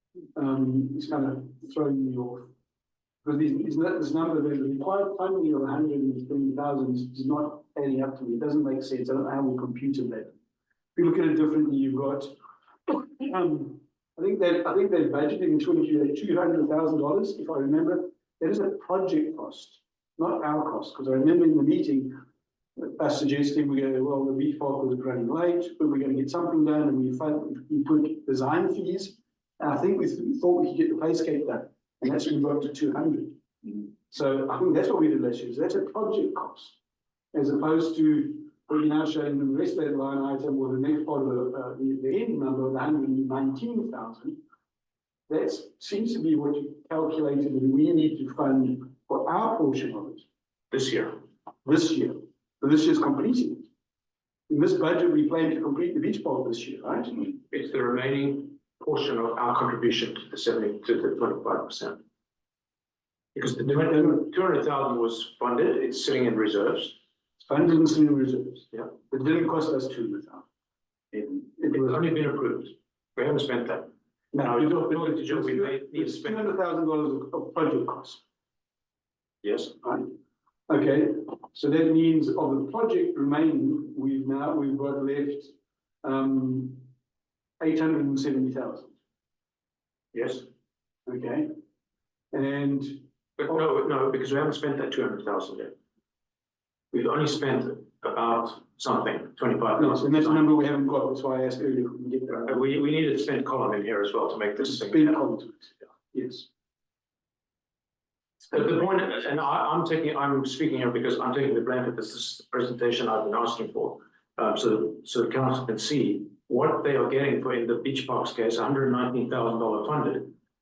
Um, it's kind of throwing me off. Because these, these, nu- this number, the required funding of hundred and twenty thousand is not adding up to me, it doesn't make sense, I don't know how we computed that. If you look at it differently, you've got, um, I think they, I think they budgeted in twenty-three, two hundred thousand dollars, if I remember. That is a project cost, not our cost, because I remember in the meeting, us suggesting we go, well, the beef park was running late, but we're gonna get something done, and we fin- we put design fees. And I think we th- thought we could get the place gate done, and that's when we got to two hundred. So I think that's what we did last year, is that's a project cost. As opposed to, what you're now showing the rest of that line item, or the next part of the, uh, the, the end number of hundred and nineteen thousand. That seems to be what you calculated, and we need to fund for our portion of it this year. this year, but this year's completing it. In this budget, we plan to complete the beach park this year, right? It's the remaining portion of our contribution to the seventy, to the twenty-five percent. Because the two hundred thousand was funded, it's sitting in reserves. It's Funded in senior reserves. Yeah. It didn't cost us two hundred thousand. It it It's was. only been approved. We haven't spent that. Now, you don't build it to just, we may need to Two spend, hundred thousand dollars of project costs, yes, right? Okay, so that means of the project remaining, we've now, we've got left, um, eight hundred and seventy thousand, yes. okay? And But no, no, because we haven't spent that two hundred thousand yet. We've only spent about something, twenty-five Yes, thousand. Uh, and that's a number we haven't got, that's why I asked earlier if we can get that. We, we need to spend column in here as well to make this thing. Spin onto it, yes. The, the point, and I, I'm taking, I'm speaking here because I'm taking the blame for this, this is the presentation I've been asking for. Um, so, so the council can see what they are getting for in the beach parks case, hundred and nineteen thousand dollar funded.